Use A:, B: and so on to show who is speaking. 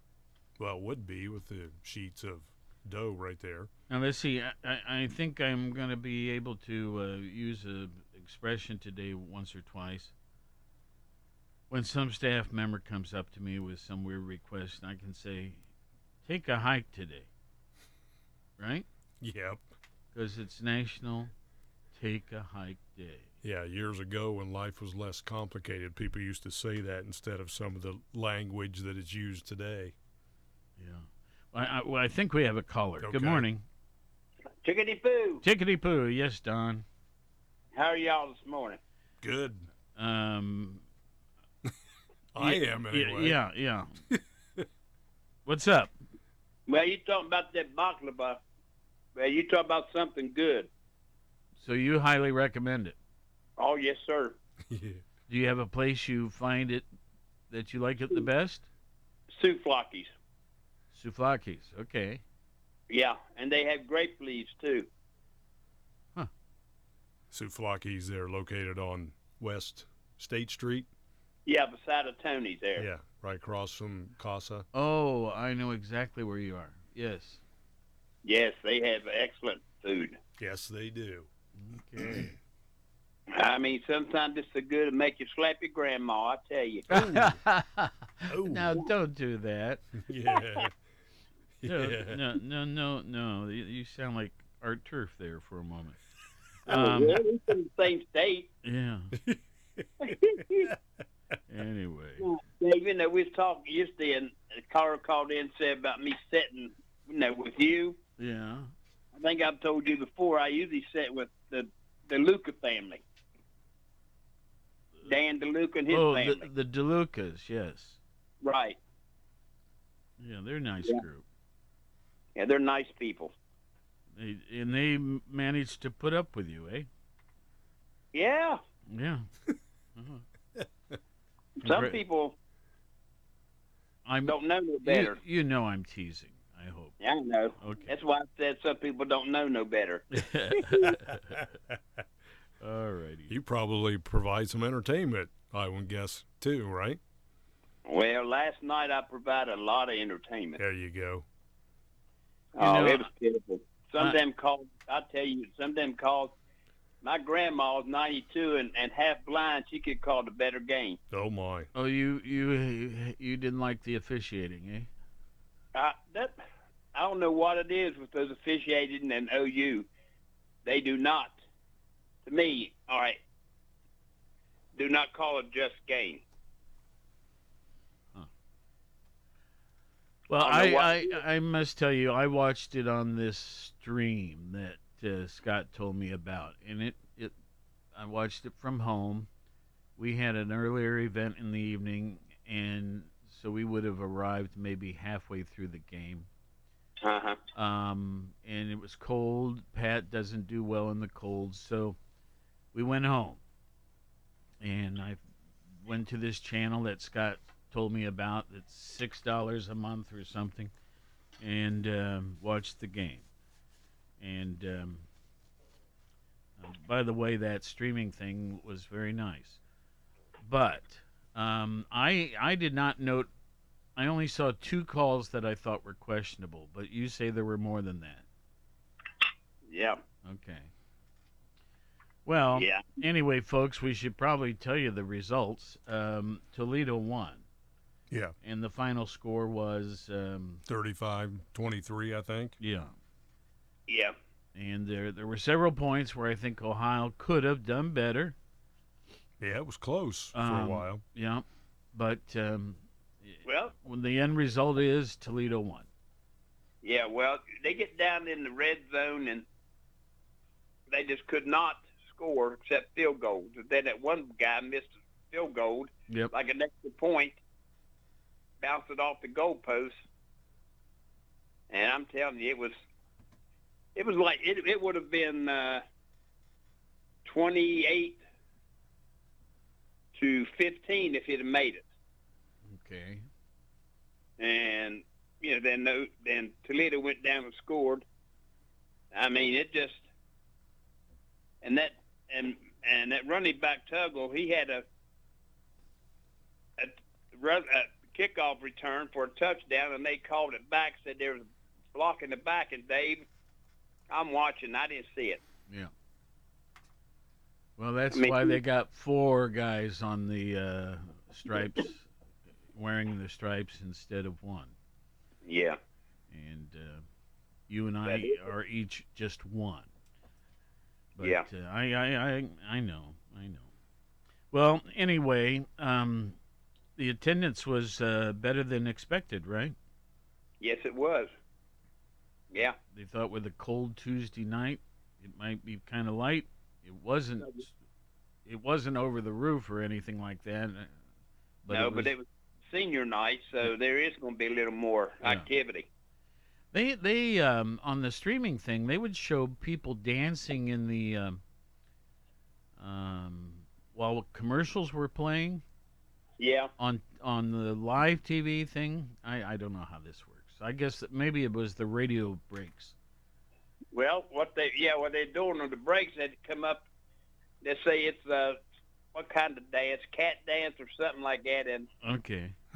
A: Well, it would be with the sheets of dough right there.
B: Now let's see. I, I, I think I'm going to be able to uh, use a expression today once or twice. When some staff member comes up to me with some weird request, I can say, "Take a hike today." Right?
A: Yep.
B: Because it's National Take a Hike Day.
A: Yeah, years ago when life was less complicated, people used to say that instead of some of the language that is used today.
B: Yeah. Well, I, well, I think we have a caller. Good morning.
C: Chickadee Poo.
B: Tickety poo. Yes, Don.
C: How are y'all this morning?
A: Good.
B: Um,
A: I
B: y-
A: am
B: y-
A: anyway.
B: Yeah, yeah. What's up?
C: Well, you talking about that baklava. Well, you talk about something good.
B: So you highly recommend it.
C: Oh, yes, sir.
B: Do you have a place you find it that you like it the best?
C: Souflakis.
B: Souflakis. Okay.
C: Yeah, and they have grape leaves, too. Huh.
A: Souflakis, they're located on West State Street.
C: Yeah, beside of Tony's there.
A: Yeah, right across from Casa.
B: Oh, I know exactly where you are. Yes.
C: Yes, they have excellent food.
A: Yes, they do.
B: Okay.
C: I mean, sometimes it's so good to make you slap your grandma, I tell you.
B: Now don't do that.
A: Yeah.
B: No,
A: Yeah.
B: no, no, no, no. You, you sound like Art Turf there for a moment.
C: Oh,
B: Um,
C: well, we're from the same state.
B: yeah. Anyway.
C: Yeah, you know, we was talking yesterday, and the caller called in and said about me sitting, you know, with you.
B: Yeah.
C: I think I've told you before. I usually sit with the DeLuca family, Dan DeLuca and his
B: oh,
C: family.
B: the, the DeLucas, yes.
C: Right.
B: Yeah, they're a nice
C: Yeah.
B: group.
C: Yeah, they're nice people.
B: They, and they m- managed to put up with you, eh?
C: Yeah.
B: Yeah. Uh-huh.
C: Some people
B: I'm,
C: don't know no
B: you,
C: better.
B: you know I'm teasing, I hope.
C: Yeah, I know.
B: Okay.
C: That's why I said some people don't know no better.
B: All righty.
A: You probably provide some entertainment, I would guess, too, right?
C: Well, last night I provided a lot of entertainment.
A: There you go.
C: oh,
B: know,
C: it was pitiful. Some
B: I-
C: of them called. I tell you, some of them called. My grandma was 92 and, and half blind. She could call the better game.
A: Oh, my.
B: Oh, you you you didn't like the officiating, eh?
C: I, that I don't know what it is with those officiating and OU. they do not, to me, all right, do not call it just game.
B: Well,
C: I
B: I, I, I, must tell you, I watched it on this stream that uh, Scott told me about, and it, it I watched it from home. We had an earlier event in the evening, and so we would have arrived maybe halfway through the game.
C: Uh-huh.
B: Um, and it was cold. Pat doesn't do well in the cold, so we went home. And I went to this channel that Scott told me about. It's six dollars a month or something, and um, watched the game. And um, uh, by the way, that streaming thing was very nice. But um, I I did not note. I only saw two calls that I thought were questionable, but you say there were more than that.
C: Yeah.
B: Okay. Well,
C: Yeah.
B: anyway, folks, we should probably tell you the results. Um, Toledo won.
A: Yeah.
B: And the final score was um,
A: 35 23, I think.
B: Yeah.
C: Yeah.
B: And there there were several points where I think Ohio could have done better.
A: Yeah, it was close for a
B: Um,
A: while.
B: Yeah. But um,
C: Well,
B: when the end result is Toledo won.
C: yeah, well, they get down in the red zone and they just could not score except field goals. And then that one guy missed a field goal,
B: Yep.
C: like an extra point, bounced it off the goalpost. And I'm telling you, it was, it was like it. It would have been uh, 28 to 15 if it had made it.
B: Okay.
C: and you know then no, then Toledo went down and scored. I mean, it just and that and and that running back Tuggle, he had a a, a kickoff return for a touchdown, and they called it back. Said there was a block in the back, and Dave, I'm watching. I didn't see it.
B: Yeah. Well, that's why they got four guys on the uh, stripes, wearing the stripes instead of one.
C: Yeah.
B: And uh, you and I are each just one. But,
C: Yeah.
B: Uh, I, I, I, I know. I know. Well, anyway, um, the attendance was uh, better than expected, right?
C: Yes, it was. Yeah.
B: They thought with a cold Tuesday night, it might be kind of light. It wasn't. It wasn't over the roof or anything like that. uh, But
C: no,
B: it was,
C: but it was senior night, so there is going to be a little more
B: Yeah.
C: activity.
B: They they um, on the streaming thing they would show people dancing in the um, um, while commercials were playing
C: Yeah.
B: on on the live TV thing. I, I don't know how this works. I guess that maybe it was the radio breaks.
C: Well, what they yeah, what they're doing on the breaks, they come up. They say it's uh, what kind of dance, cat dance or something like that, and
B: Okay.